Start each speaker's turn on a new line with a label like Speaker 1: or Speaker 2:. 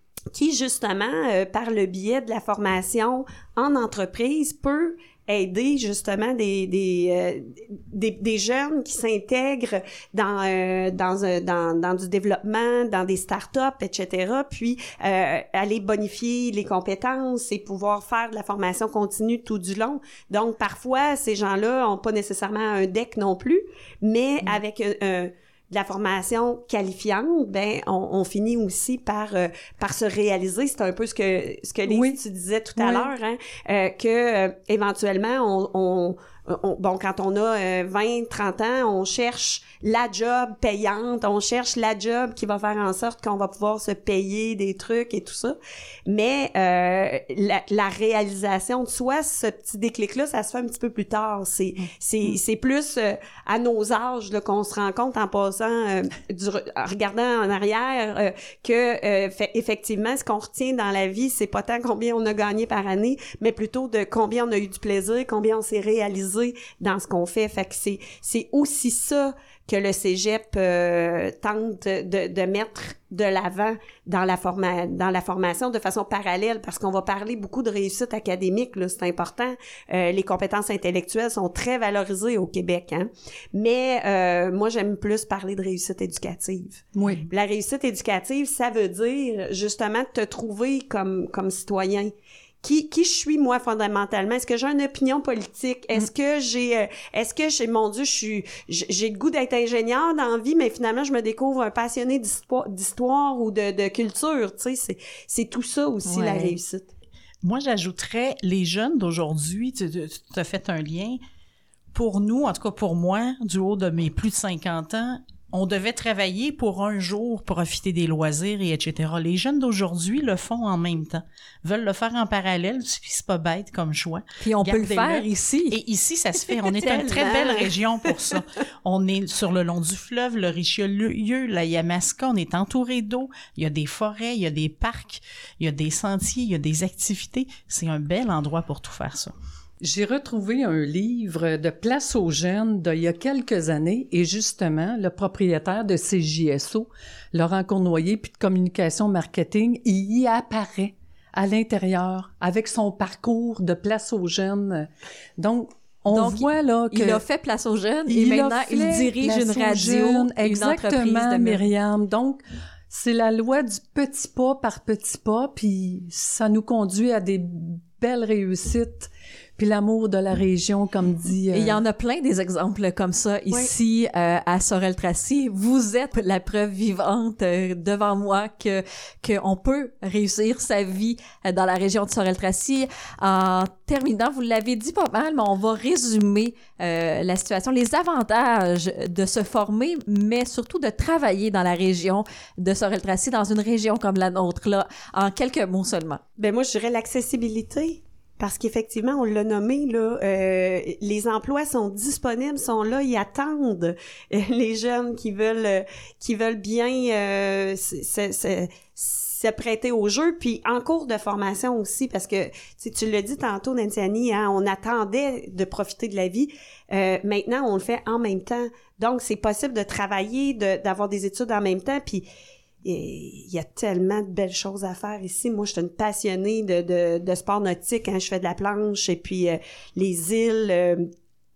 Speaker 1: Qui justement euh, par le biais de la formation en entreprise peut aider justement des des, euh, des, des, jeunes qui s'intègrent dans, euh, dans, dans, dans du développement, dans des startups, etc. Puis euh, aller bonifier les compétences et pouvoir faire de la formation continue tout du long. Donc parfois ces gens-là ont pas nécessairement un deck non plus, mais mm. avec un de la formation qualifiante, ben on, on finit aussi par euh, par se réaliser. C'est un peu ce que ce que les, tu disais tout à l'heure, hein, euh, que euh, éventuellement on, on bon, quand on a 20, euh, 30 ans, on cherche la job payante, on cherche la job qui va faire en sorte qu'on va pouvoir se payer des trucs et tout ça. Mais euh, la, la, réalisation de soi, ce petit déclic-là, ça se fait un petit peu plus tard. C'est mm. c'est c'est plus euh, à nos âges qu'on se rend compte en passant, du, en regardant en arrière, que fait, effectivement, ce qu'on retient dans la vie, c'est pas tant combien on a gagné par année, mais plutôt de combien on a eu du plaisir, combien on s'est réalisé dans ce qu'on fait. Fait que c'est, c'est aussi ça que le cégep euh, tente de, de mettre de l'avant dans la forma dans la formation de façon parallèle parce qu'on va parler beaucoup de réussite académique là c'est important. Euh, les compétences intellectuelles sont très valorisées au Québec hein. Mais euh, moi j'aime plus parler de réussite éducative.
Speaker 2: Oui.
Speaker 1: La réussite éducative ça veut dire justement te trouver comme comme citoyen qui, qui je suis moi fondamentalement? Est-ce que j'ai une opinion politique? Est-ce mm. que j'ai euh, est-ce que j'ai mon dieu, je suis j'ai le goût d'être ingénieur dans la vie mais finalement je me découvre un passionné d'histoire ou de, de culture, tu sais? C'est c'est tout ça aussi la réussite.
Speaker 3: Moi j'ajouterais les jeunes d'aujourd'hui, tu, tu as fait un lien. Pour nous, en tout cas pour moi, du haut de mes plus de 50 ans, on devait travailler pour un jour, profiter des loisirs et etc. Les jeunes d'aujourd'hui le font en même temps, veulent le faire en parallèle, c'est pas bête comme choix.
Speaker 4: Puis on peut le faire ici.
Speaker 3: Et ici, ça se fait. On est une très belle région pour ça. On est sur le long du fleuve, le Richelieu, la Yamaska, on est entouré d'eau. Il y a des forêts, il y a des parcs, il y a des sentiers, il y a des activités. C'est un bel endroit pour tout faire ça.
Speaker 2: J'ai retrouvé un livre de Place aux jeunes d'il y a quelques années et justement, le propriétaire de CJSO, Laurent Cournoyer, puis de communication marketing, il y apparaît à l'intérieur avec son parcours de Place aux jeunes. Donc, on voit là que
Speaker 4: il a fait place aux jeunes et maintenant il dirige une radio,
Speaker 2: exactement,
Speaker 4: une entreprise de
Speaker 2: Myriam. Donc c'est la loi du petit pas par petit pas, puis ça nous conduit à des belles réussites puis l'amour de la région, comme dit.
Speaker 4: Et il y en a plein des exemples comme ça ici euh, à Sorel-Tracy. Vous êtes la preuve vivante euh, devant moi que qu'on peut réussir sa vie euh, dans la région de Sorel-Tracy. En terminant, vous l'avez dit pas mal, mais on va résumer la situation, les avantages de se former, mais surtout de travailler dans la région de Sorel-Tracy, dans une région comme la nôtre, là, en quelques mots seulement.
Speaker 1: Ben moi, je dirais l'accessibilité parce qu'effectivement, on l'a nommé, là, euh, les emplois sont disponibles, sont là, ils attendent euh, les jeunes qui veulent euh, qui veulent bien euh, se, prêter au jeu, puis en cours de formation aussi, parce que tu l'as dit tantôt, Nancy hein, on attendait de profiter de la vie. maintenant, on le fait en même temps. Donc, c'est possible de travailler, d'avoir des études en même temps, puis il y a tellement de belles choses à faire ici. Moi, je suis une passionnée de, de, sport nautique. Hein. Je fais de la planche et puis euh, les îles, euh,